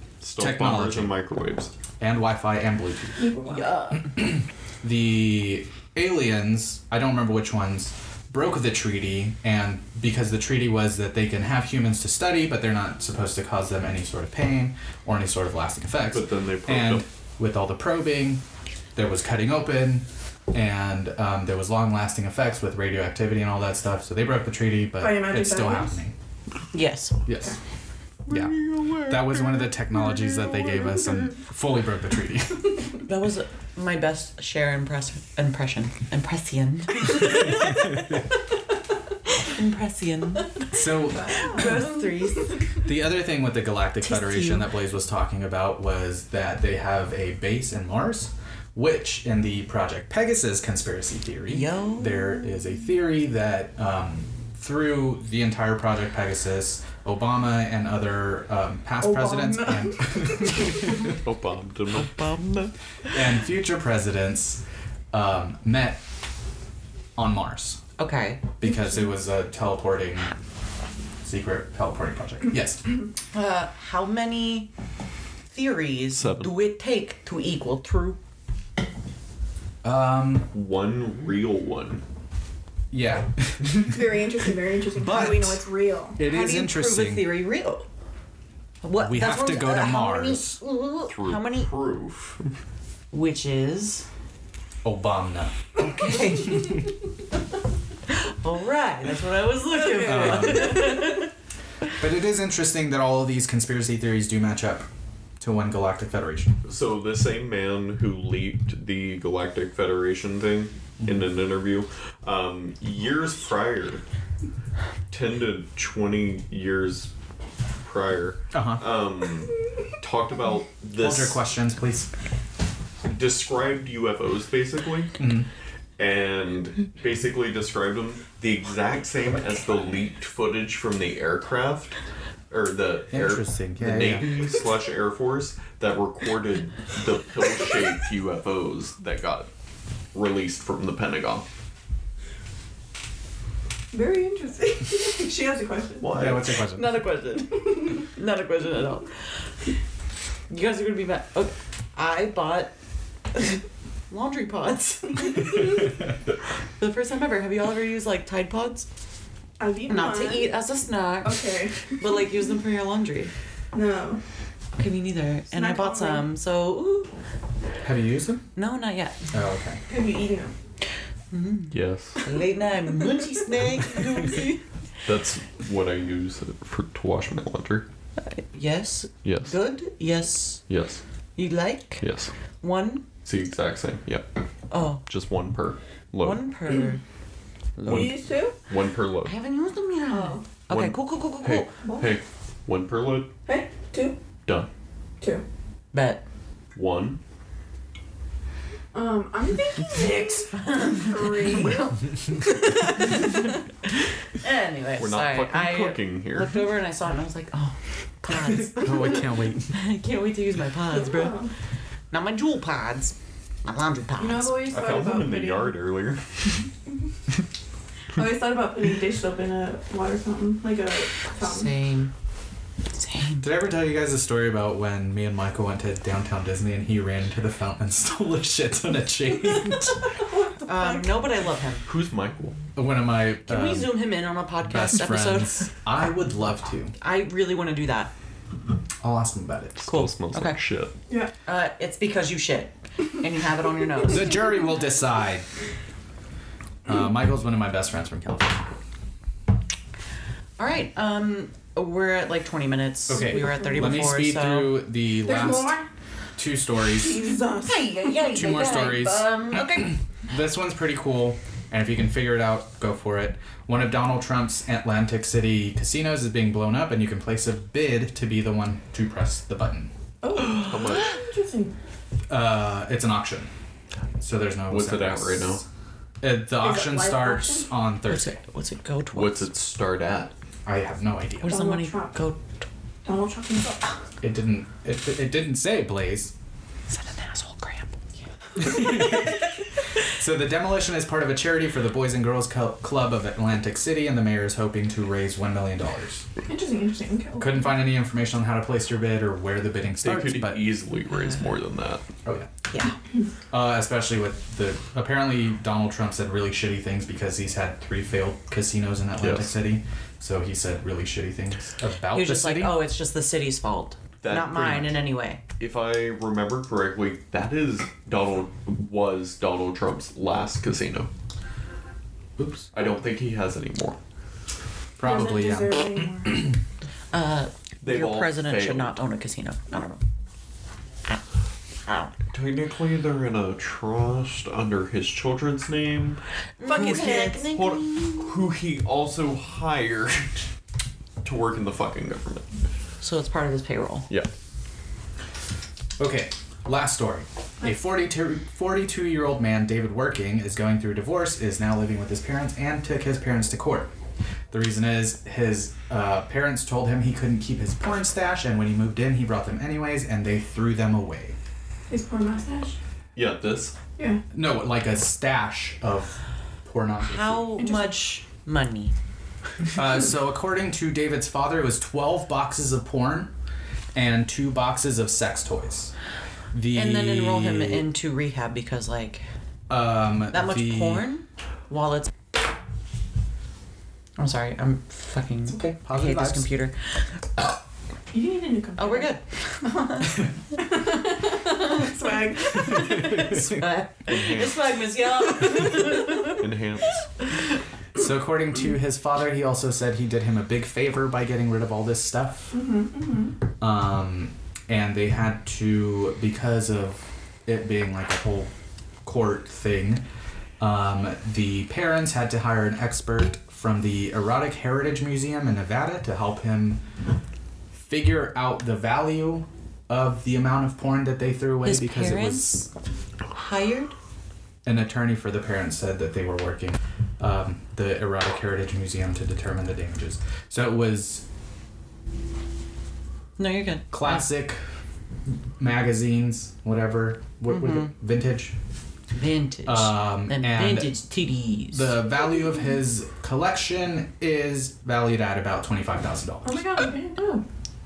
Stuff bombers Technology. and microwaves. and Wi-Fi and Bluetooth. Yeah. The aliens, I don't remember which ones, broke the treaty and because the treaty was that they can have humans to study, but they're not supposed to cause them any sort of pain or any sort of lasting effects. But then they probed and them. with all the probing, there was cutting open and um, there was long-lasting effects with radioactivity and all that stuff. So they broke the treaty, but By magic it's still items? happening. Yes. Yes. Yeah. That was one of the technologies that they gave us and fully broke the treaty. That was my best share impress- impression. Impression. impression. so Those threes. the other thing with the Galactic Tasty. Federation that Blaze was talking about was that they have a base in Mars which in the Project Pegasus conspiracy theory, Yo. there is a theory that um, through the entire Project Pegasus, Obama and other um, past presidents and, Obama. Bum. and future presidents um, met on Mars Okay. because it was a teleporting secret teleporting project. Yes. Uh, how many theories Seven. do it take to equal true? Um, One real one. yeah. Very interesting, very interesting. How do we But- know it's real? It how is do you prove a interesting. theory real? What We that's have what to I'm- go to how many- Mars. Through how many? proof? Which is Obama. okay. All right, that's what I was looking for. But it is interesting that all of these conspiracy theories do match up to one Galactic Federation. So the same man who leaked the Galactic Federation thing in Mm. an interview um, years prior, ten to twenty years prior, Uh-huh. um, talked about Hold your this questions, please. described UFOs basically, Mm-hmm. and basically described them the exact same as the leaked footage from the aircraft or the air, Interesting. the Yeah, yeah, Navy slash Air Force that recorded the pill-shaped UFOs that got released from the Pentagon. Very interesting. she has a question. Why? Yeah, what's your question? Not a question. Not a question at all. You guys are gonna be mad. Okay. I bought laundry pods. For the first time ever. Have you all ever used like Tide Pods? I've eaten Not to one. eat as a snack, Uh-huh. Okay. but like use them for your laundry. No. Okay, me neither. And I Snack bought only. some, so ooh. Have you used them? no, not yet. Oh, okay. Have you eaten them? Yes, Late night munchie snack. oopsie. that's what I use for to wash my laundry. yes. Yes, Good. Yes. yes, You like yes. one? It's the exact same. Yep, Oh, just one per load. one per. You One, used two? one per I load. haven't used them yet. Oh. Okay, One- cool, cool, cool, cool, Hey, cool. hey, one per load. Hey, two, Done. two. Bet. One. Um, I'm thinking six, three. Anyway, We're sorry. not fucking I cooking here. looked over and I saw it and I was like, oh, pods. Oh, I can't wait. I can't wait to use my pods, bro. Oh. Not my jewel pods, my laundry pods. You know, I've always I thought found about them in the putting- yard earlier. I always thought about putting dish soap in a water fountain, like a fountain. Same. Same. Did I ever tell you guys a story about when me and Michael went to downtown Disney and he ran into the fountain and stole a shit ton of change? Um, no, but I love him. Who's Michael? One of my Can we um, zoom him in on a podcast best episode? friends. I would love to. I really want to do that. I'll ask him about it. Still smells Okay. like shit. Yeah. Uh, it's because you shit and you have it on your nose. The jury will decide. Uh, Michael's one of my best friends from California. All right. Um, we're at like 20 minutes. We were at 30 Let before, me speed so. through the There's last more? two stories. Jesus. Two more stories. Um, okay. This one's pretty cool, and if you can figure it out, go for it. One of Donald Trump's Atlantic City casinos is being blown up, and you can place a bid to be the one to press the button. How much? Interesting. Uh, it's an auction, so there's no. What's it at right now? Uh, the auction live starts auction? on What's Thursday. it, what's it go What's towards? it start at? I have no idea. Where does the Donald money Trump. go? Donald Trump himself. It didn't. It, it didn't say Blaze. Is that an asshole cramp? So the demolition is part of a charity for the Boys and Girls Cl- Club of Atlantic City, and the mayor is hoping to raise one million dollars. Interesting, interesting. Okay. cool. Couldn't find any information on how to place your bid or where the bidding They starts, could e- but easily raise more than that. oh yeah, Yeah. uh, especially with the apparently Donald Trump said really shitty things because he's had three failed casinos in Atlantic Yes. City, so he said really shitty things about You're the just city. like, oh, it's just the city's fault. That Not pretty mine much- in any way. If I remember correctly, that is Donald was Donald Trump's last casino. Oops, I don't think he has any more. probably Doesn't yeah. deserve any more. Uh, They've your all president should failed. not own a casino. I don't know. I Technically, they're in a trust under his children's name. don't. Fuck his Hold on. Who he also hired to work in the fucking government. So it's part of his payroll. Yeah. Okay, last story. A 42 year old man, David Working, is going through a divorce, is now living with his parents, and took his parents to court. The reason is his uh, parents told him he couldn't keep his porn stash, and when he moved in, he brought them anyways, and they threw them away. His poor mustache. Yeah, this. Yeah. No, like a stash of pornography. How Interesting. much money? Uh, so, according to David's father, it was 12 boxes of porn and two boxes of sex toys. The, And then enroll him into rehab because like um, that much the- porn while it's I'm sorry, I'm fucking Okay, I positive hate this vibes. computer. You need a new computer. Oh, we're good. Swag. it's like Miss Young. Enhance. So, according to his father, he also said he did him a big favor by getting rid of all this stuff. Um, and they had to, because of it being like a whole court thing, um, the parents had to hire an expert from the Erotic Heritage Museum in Nevada to help him figure out the value of the amount of porn that they threw away His because parents it was hired. an attorney for the parents said that they were working um, the erotic heritage museum to determine the damages so it was No, you're good. classic magazines whatever what, what- vintage Vintage. um, Mm-hmm. and, and vintage TDs. the value of his collection is valued at about $25000 Oh my god, we didn't go.